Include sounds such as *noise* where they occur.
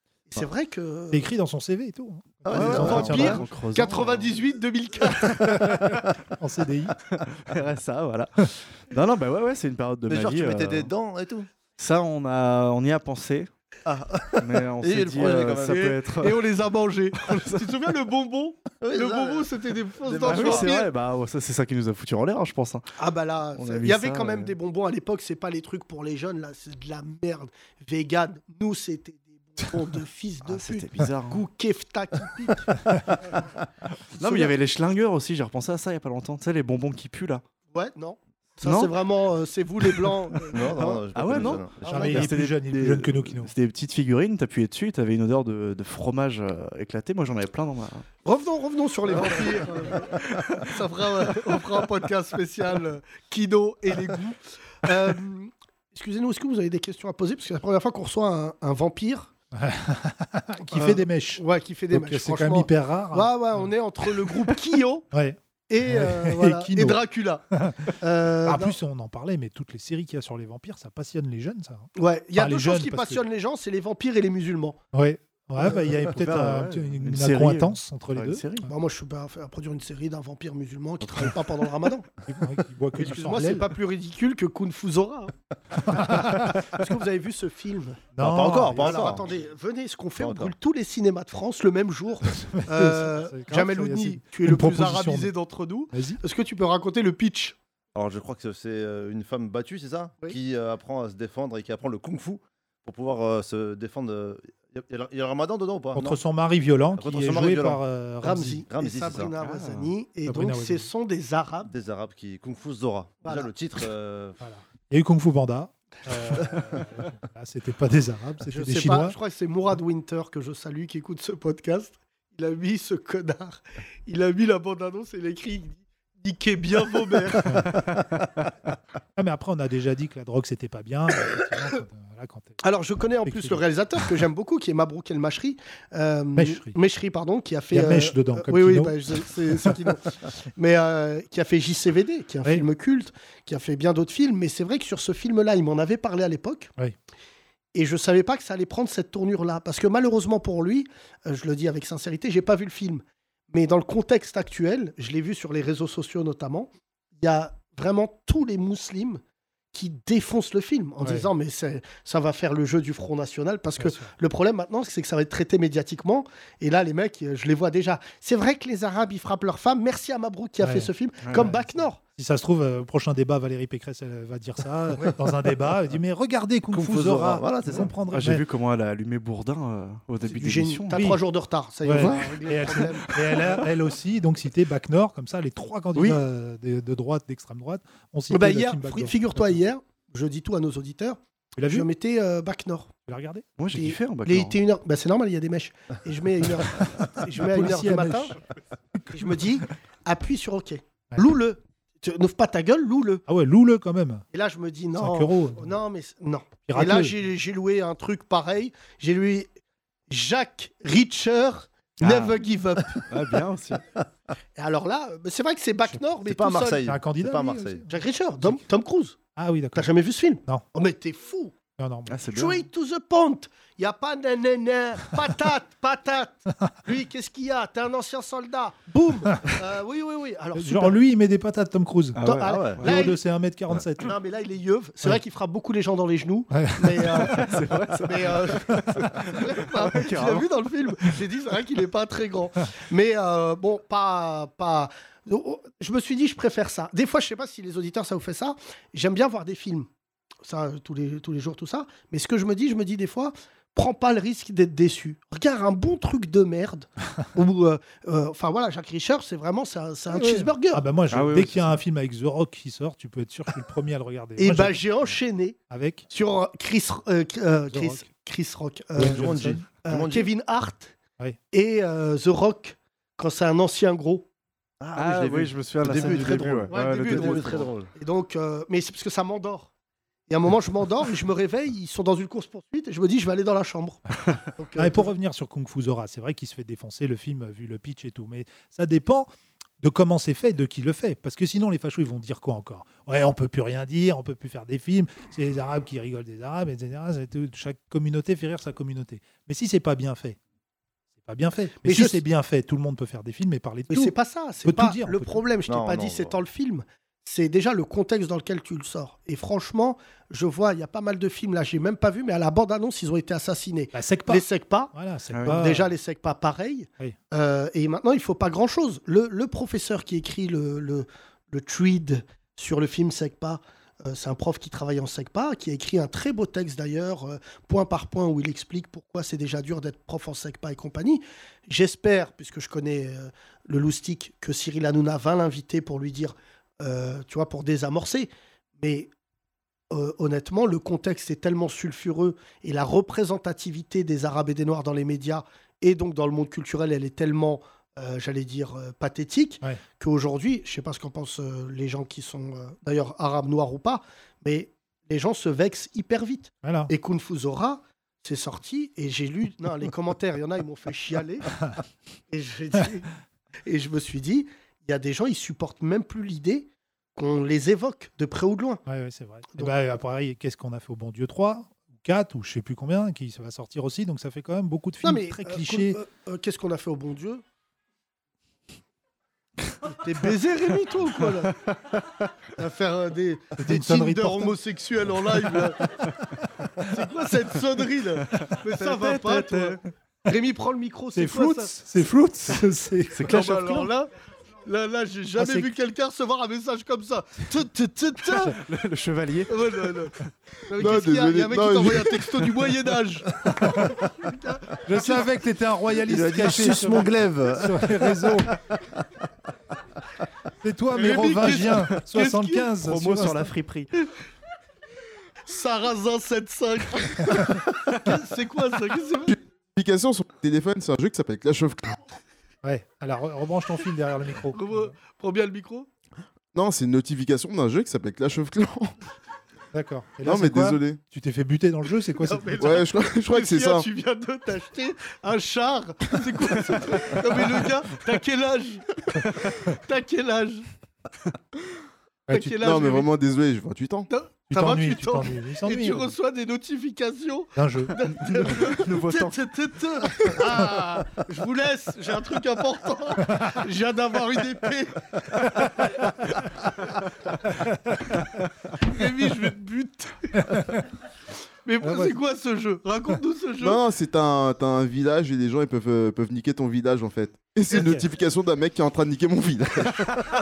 C'est vrai que. C'est écrit dans son CV et tout, hein, Ah ouais, Ouais, c'est ouais, sûr. vampire, en creusant, 98-2004. *laughs* en CDI. RSA, voilà. Non, non, bah ouais, ouais, c'est une période de Mais ma genre, vie. tu mettais euh, des dents et tout. Ça, on, a, on y a pensé. Ah. Mais *laughs* on Et s'est le dit, projet, euh, quand même. ça peut être. *laughs* Et on les a mangés. *laughs* tu te souviens le bonbon Oui, Le ça, bonbon, c'était des fausses Des dents Ah de oui, c'est vampire. vrai, bah, ouais, ça, c'est ça qui nous a foutu en l'air, hein, je pense. hein. Ah bah là, On c'est- a il vu y avait ça, euh. quand même ouais. des bonbons à l'époque, c'est pas les trucs pour les jeunes, là, c'est de la merde. Vegan, nous, c'était des bonbons *laughs* de fils de Ah, pute. C'était bizarre. hein. Goût kefta qui pique. *laughs* Non, mais il y avait les schlingueurs aussi, j'ai repensé à ça il y a pas longtemps. Tu sais, les bonbons qui puent là. Ouais, non. Ça, Non c'est vraiment. euh, c'est vous les *laughs* blancs. Non, non, non, j'ai pas Ah ouais, connu ça, non. Ah, Charlie, il est c'était plus des- jeune, il est plus des- jeune que nous, Kino. C'était des petites figurines, t'appuyais dessus, t'avais une odeur de, de fromage euh, éclaté. Moi j'en avais plein dans ma. Revenons, revenons sur les *laughs* vampires. Euh, Ça fera, on fera un podcast spécial euh, Kino et les goûts. Euh, Excusez-nous, est-ce que vous avez des questions à poser Parce que c'est la première fois qu'on reçoit un, un vampire. *laughs* Qui Euh, fait des mèches. Ouais, qui fait des Donc matchs. c'est quand même franchement. hyper rare. hein. Ouais, ouais, on est entre le groupe Kyo Ouais. et, euh, voilà, *laughs* Et et, Kino. *laughs* Ah, Dracula. Euh, en non. plus, on en parlait, mais toutes les séries qu'il y a sur les vampires, ça passionne les jeunes, ça. hein. Ouais, il y a Enfin, les deux choses jeunes, qui parce que- passionnent les gens, c'est les vampires et les musulmans. Ouais. Ouais, bah, il y a peut-être faire, un- ouais, une, une une série, euh, accointance entre les Une deux. série. Bah, moi, je suis pas à faire- à produire une série d'un vampire musulman qui travaille pas pendant le *laughs* ramadan. Qui- qui boit que du Excuse-moi, sang c'est de pas plus ridicule que Kung Fu Zora. *laughs* hein. Est-ce que vous avez vu ce film l'aile. pas encore, il y pas a- Alors encore. attendez, venez, ce qu'on fait, Pas on encore. brûle tous les cinémas de France le même *laughs* jour. Euh, C'est- c'est grave, Jamel ça, Yacine. Oudni, tu es Une le plus proposition, arabisé d'entre nous. Vas-y. Est-ce que tu peux raconter le pitch Alors, je crois que c'est euh, une femme battue, c'est ça Oui. Qui euh, apprend à se défendre et qui apprend le kung-fu pour pouvoir euh, se défendre. Il y, a- y a le ramadan dedans ou pas Contre Non son mari violent, qui Contre est son mari joué violent. par euh, Ramzi. Ramzi, Ramzi, et c'est ça. Sabrina Ah. Razani. Et Sabrina donc, ce Razani. sont des Arabes. Des Arabes qui kung-fu Zora. Voilà. Déjà, le titre. euh, Voilà. Il y a eu Kung Fu Panda. *laughs* Euh, là, c'était pas des Arabes, Je c'était des sais Chinois. pas, je crois que c'est Mourad Winter que je salue qui écoute ce podcast. Il a mis ce connard, il a mis la bande-annonce et il a écrit il dit, Niquez bien vos *laughs* mères. Ah, mais après, on a déjà dit que la drogue, c'était pas bien. Effectivement, quand, euh, voilà, quand t'es- Alors, je connais en plus Effectivement. le réalisateur que j'aime beaucoup, qui est Mabrouk El Machri. Euh, Meshri. Meshri, pardon, qui a fait. Il y a euh, Mesh dedans, euh, comme oui, oui, Kino. bah, je- c'est c'est *laughs* Kino. mais euh, qui a fait JCVD, qui est un Oui. film culte, qui a fait bien d'autres films. Mais c'est vrai que sur ce film-là, il m'en avait parlé à l'époque. Oui. Et je savais pas que ça allait prendre cette tournure-là. Parce que malheureusement pour lui, euh, je le dis avec sincérité, j'ai pas vu le film. Mais dans le contexte actuel, je l'ai vu sur les réseaux sociaux notamment, il y a vraiment tous les musulmans qui défoncent le film en Ouais. disant mais c'est- ça va faire le jeu du Front National parce que Bien sûr. le problème maintenant, c'est que ça va être traité médiatiquement. Et là, les mecs, euh, je les vois déjà. C'est vrai que les Arabes, ils frappent leurs femmes. Merci à Mabrouk qui a Ouais. fait ce film, Ouais, comme ouais, Bac Nord. Si ça se trouve, euh, au prochain débat, Valérie Pécresse elle va dire ça euh, dans un débat. Elle dit Mais regardez Kung, Kung Fu Fu Zora. Zora. Voilà, c'est vous ça. comprendrez. Ah, J'ai Mais- vu comment elle a allumé Bourdin euh, au C'est début de du génie. l'émission. T'as Oui. trois jours de retard. Ça y est, Ouais. on va régler Et le elle- problème. Et elle, a- elle aussi, donc cité Bac Nord, comme ça, les trois candidats Oui. euh, de, de droite, d'extrême droite, ont cité Eh ben, le hier, film Bac fri- Nord. figure-toi, hier, je dis tout à nos auditeurs, Tu l'as vu je Tu mettais euh, Bac Nord. l'as regardé Moi, j'ai Les- kiffé en bac. Il était une heure. Bah, c'est normal, il y a des mèches. Et je mets à une heure, et je mets à une heure Policier du à matin. mèche. et je me dis, appuie sur OK. Loue-le. Tu- N'ouvre pas ta gueule, loue-le. Ah ouais, loue-le quand même. Et là, je me dis, 5 non, euros. Oh, Non, mais c- non. Pirate Et là, le. j'ai j'ai loué un truc pareil. J'ai loué Jacques Richer, Ah. Never Give Up. Ah, bien aussi. Et alors là, euh, c'est vrai que c'est Back Nord, mais C'est pas à tout seul. Marseille. C'est un candidat. C'est pas à lui, Marseille. aussi. Jacques Richer, Tom, Tom Cruise. Ah oui, T'as d'accord. jamais vu ce film Non. Oh, mais t'es fou. Non, non. Ah, c'est bien. Straight to the point. Y a pas nanana, patate, patate. Lui, qu'est-ce qu'il y a T'es un ancien soldat. Boum. Euh, oui, oui, oui. Alors, super. Genre, lui, il met des patates, Tom Cruise. Ah Tom- ouais. ah, ouais. là, il- Là, c'est 1m47. Non, mais là, il est yeuve. C'est Ouais. vrai qu'il frappe beaucoup les gens dans les genoux. Ouais. *laughs* Mais. euh, *laughs* *laughs* mais euh, *laughs* tu l'as vu dans le film. J'ai dit, c'est vrai qu'il n'est pas très grand. Mais euh, bon, pas. pas... oh, Je me suis dit, je préfère ça. Des fois, je sais pas si les auditeurs, ça vous fait ça. J'aime bien voir des films. Ça, tous les, tous les jours, tout ça. Mais ce que je me dis, je me dis des fois. Prends pas le risque d'être déçu. Regarde un bon truc de *laughs* merde. Ou, euh, euh, enfin voilà, Jacques Richer, c'est vraiment c'est un, c'est un Ouais. cheeseburger. Ah bah moi, je- Ah oui, dès oui, qu'il y a un film avec The Rock qui sort, tu peux être sûr que je suis le premier à le regarder. Et Moi, bah j'ai- j'ai enchaîné avec sur Chris euh, euh, The Chris Rock. Chris Rock euh, Dwayne Jumanji. Johnson. euh, Jumanji. Kevin Hart Oui. et euh, The Rock quand c'est un ancien gros Ah, oui, je me souviens de Le la scène début est du très début. drôle. Ouais, le Le début début est drôle. très drôle. et donc euh, mais c'est parce que ça m'endort et à un moment je m'endors et je me réveille ils sont dans une course poursuite et je me dis je vais aller dans la *laughs* chambre Donc, euh, Ah, et pour revenir sur Kung Fu Zora, c'est vrai qu'il se fait défoncer le film vu le pitch et tout, mais ça dépend de comment c'est fait, et de qui le fait, parce que sinon les fachos ils vont dire quoi encore Ouais, on peut plus rien dire, on peut plus faire des films, c'est les Arabes qui rigolent des Arabes, etc. C'est tout. Chaque communauté fait rire sa communauté. Mais si c'est pas bien fait, c'est pas bien fait. Mais, Mais si je- c'est bien fait, tout le monde peut faire des films et parler de mais tout. c'est pas ça Peut c'est tout pas dire, le peut tout problème je t'ai Non, pas non, dit c'est non. tant le film c'est déjà le contexte dans lequel tu le sors et franchement je vois il y a pas mal de films là j'ai même pas vu mais à la bande annonce ils ont été assassinés La secpa. les Secpa Voilà, c'est Ah oui. pas Déjà, les secs pas pareil. Oui. Euh, et maintenant, il faut pas grand-chose. Le, le professeur qui écrit le, le, le tweet sur le film SECPA, euh, c'est un prof qui travaille en SECPA, qui a écrit un très beau texte d'ailleurs, euh, point par point, où il explique pourquoi c'est déjà dur d'être prof en SECPA et compagnie. J'espère, puisque je connais euh, le loustic, que Cyril Hanouna va l'inviter pour lui dire, euh, tu vois, pour désamorcer. Mais euh, honnêtement, le contexte est tellement sulfureux et la représentativité des Arabes et des Noirs dans les médias et donc dans le monde culturel, elle est tellement, euh, j'allais dire, euh, pathétique Ouais. qu'aujourd'hui, je sais pas ce qu'en pensent euh, les gens qui sont euh, d'ailleurs arabes, noirs ou pas, mais les gens se vexent hyper vite. Voilà. Et Kung Fu Zora, c'est sorti et j'ai lu non, les commentaires. Il y en a, ils m'ont fait chialer. Et, j'ai dit- et je me suis dit, il y a des gens, ils supportent même plus l'idée qu'on les évoque de près ou de loin. Ouais, ouais, c'est vrai. Et Donc- bah, après, qu'est-ce qu'on a fait au bon Dieu 3 ou 4 ou je sais plus combien qui ça va sortir aussi. Donc ça fait quand même beaucoup de films très euh, clichés. Kung- euh, euh, Qu'est-ce qu'on a fait au bon Dieu T'es baisé, Rémi, toi, ou quoi, *laughs* là À faire euh, des, des une sonnerie Tinder portable. homosexuels en live, là. C'est quoi cette sonnerie, là Mais ça va pas, toi. Rémi, prends le micro, c'est C'est quoi, Fruits, ça c'est Fruits, *laughs* c'est Ah, C'est Non, Clash bah of alors Clans. là, là, là, j'ai jamais c'est- vu quelqu'un recevoir un message comme ça. Tu, tu, tu, *laughs* tu. Le, le chevalier. Ouais, non, non. Non, mais Non, qu'est-ce qu'il y a Il y a un mec qui désolé, non, t'a je- envoyé un texto du Moyen *laughs* Âge. *laughs* Je savais que t'étais un royaliste Il a dit caché suce sur, mon glaive. *laughs* sur les réseaux. euh, C'est toi, Mais Rémi, mérovingien, qu'il- 75. Promo Insta. sur la friperie. Sarrazin *laughs* 75. C'est quoi ça Qu'est-ce que c'est L'application sur le téléphone, c'est un jeu qui s'appelle Clash of Clans. Ouais, alors re- rebranche ton fil derrière le *laughs* micro. Re- Prends bien le micro. Non, c'est une notification d'un jeu qui s'appelle Clash of Clans. D'accord. Et là, Non, c'est mais quoi désolé. Tu t'es fait buter dans le jeu, c'est quoi Non, cette mais là, Ouais, je crois, je crois que c'est Lucien, ça. Tu viens de t'acheter un char. C'est quoi ce truc Non mais le gars, t'as quel âge T'as quel âge T'as Ouais, tu- quel âge Non, mais Rémi vraiment, désolé, j'ai 28 ans. Tu T'as t'ennuies, 28 tu ans. t'ennuies. Il Et s'ennuie, hein. tu ouais. reçois des *laughs* notifications *laughs* d'un jeu. Nouveau temps. Ah, je vous laisse, j'ai un truc important. Je viens d'avoir une épée. Rémi, je vais te buter. Mais Ah ouais. c'est quoi ce jeu Raconte-nous ce jeu. Non, non, c'est un, t'as un village et les gens ils peuvent, euh, peuvent niquer ton village en fait. Et c'est une Ok. notification d'un mec qui est en train de niquer mon *laughs* village.